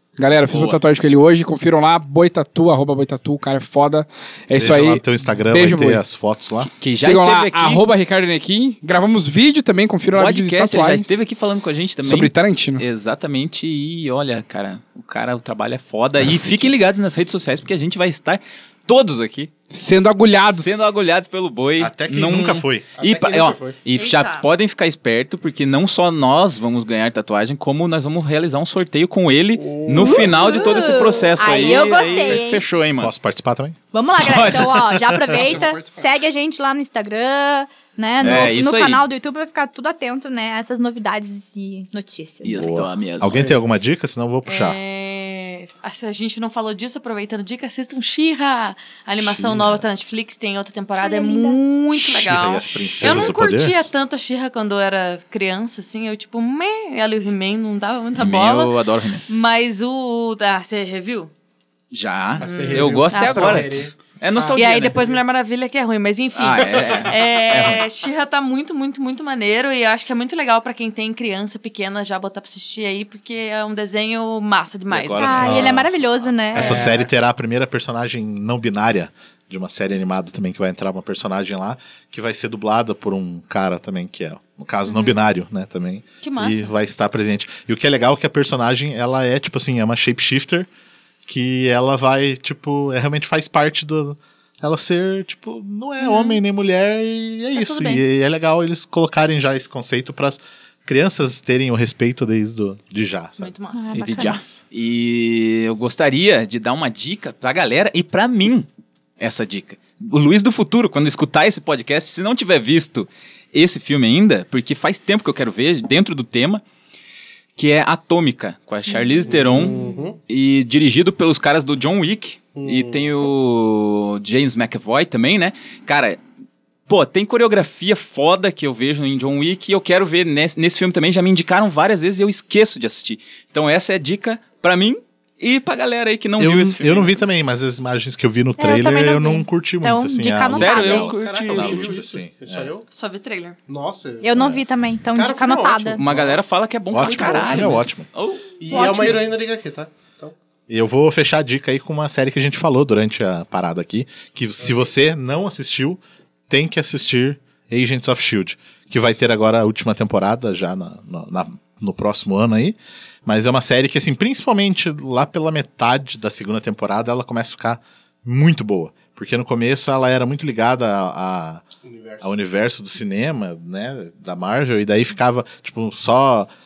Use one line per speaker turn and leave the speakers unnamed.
Galera, fiz um
Boa.
uma tatuagem com ele hoje, confiram lá, boitatu, arroba boitatu, o cara é foda. É isso
Deixa
aí.
lá no teu Instagram,
Beijo,
vai ter
Boi.
as fotos lá.
Que já
Sigam lá,
esteve aqui.
arroba Ricardo Nequim. Gravamos vídeo também, confiram lá vídeo de
podcast, ele já
tatuagem.
esteve aqui falando com a gente também.
Sobre Tarantino.
Exatamente, e olha, cara, o cara, o trabalho é foda. E fiquem ligados nas redes sociais, porque a gente vai estar todos aqui
Sendo agulhados.
sendo agulhados pelo boi.
Até quem
Não-
nunca foi.
E,
Até
pa- é,
quem
ó,
nunca foi.
e já
Eita.
podem ficar esperto, porque não só nós vamos ganhar tatuagem, como nós vamos realizar um sorteio com ele no final de todo esse processo.
Aí
Aí,
eu gostei,
aí
hein?
fechou, hein, mano?
Posso participar também?
Vamos lá, galera.
Pode.
Então, ó, já
Eu vou
aproveita,
participar.
segue a gente lá no Instagram, né? No,
É, isso
no
aí.
canal do YouTube vai ficar tudo atento, né? A essas novidades e notícias.
Isso,
Boa.
tá
É
mesmo.
Alguém tem alguma dica? Senão eu vou puxar.
É, ah, se a gente não falou disso, aproveitando dica, assistam She-Ra. A animação nova tá na Netflix, tem outra temporada, é muito
She-Ra e
legal.
as princesas
Eu não
do poder?
curtia tanto a She-Ra quando eu era criança, assim. Eu, tipo, meh, ela e o He-Man não dava muita
He-Man,
bola.
Eu adoro He-Man.
Mas o. Ah, você review?
Já.
Mas você
eu
reviu.
gosto até
Ah,
agora.
você-
É nostalgia.
E aí
né?
depois Mulher Maravilha que é ruim, mas enfim.
Ah, é.
É, She-Ra tá muito, muito, muito maneiro e eu acho que é muito legal pra quem tem criança pequena já botar pra assistir aí, porque é um desenho massa demais. assim.
E agora-
Ah, e ele é maravilhoso, né?
Essa
É.
série terá a primeira personagem não binária de uma série animada também, que vai entrar uma personagem lá, que vai ser dublada por um cara também, que é, no caso, não binário, né, também.
Uhum. Que massa.
E vai estar presente. E o que é legal é que a personagem, ela é, tipo assim, é uma shapeshifter, que ela vai, tipo, é, realmente faz parte do... Ela ser, tipo, não é homem nem mulher, e é
Uhum. Tá
isso.
tudo bem.
E é legal eles colocarem já esse conceito para crianças terem o respeito desde do, de já, sabe?
Muito é massa.
E de já. E eu gostaria de dar uma dica pra galera e pra mim essa dica. O Luiz do Futuro, quando escutar esse podcast, se não tiver visto esse filme ainda, porque faz tempo que eu quero ver, dentro do tema, que é Atômica, com a Charlize Theron
Uhum.
e dirigido pelos caras do John Wick. E tem o James McAvoy também, né? Cara, Pô, tem coreografia foda que eu vejo em John Wick e eu quero ver nesse, nesse filme também. Já me indicaram várias vezes e eu esqueço de assistir. Então essa é a dica pra mim e pra galera aí que não
eu,
viu esse filme.
eu não vi também, mas as imagens que eu vi no
É, também
trailer eu
não
não,
vi.
curti
Então,
muito. Assim,
de cá não
Sério,
dá,
eu
né?
curti.
Caraca,
Não,
alguém viu
tipo
isso?
assim,
Só
é.
eu?
Só vi trailer.
Nossa.
Eu não vi também, então
Cara,
de fica
o filme é
anotada.
ótimo.
Uma galera fala que é bom
Ótimo,
pra caralho.
é
mas-
ótimo.
Oh,
E é
ótimo.
uma heroína da HQ, tá? Então,
E Eu vou fechar a dica aí com uma série que a gente falou durante a parada aqui, que se você não assistiu, tem que assistir Agents of Shield, que vai ter agora a última temporada já na- na- na- no próximo ano aí. Mas é uma série que assim, principalmente lá pela metade da segunda temporada, ela começa a ficar muito boa, porque no começo ela era muito ligada a- a
universo.
ao universo do cinema, né, da Marvel, e daí ficava, tipo, só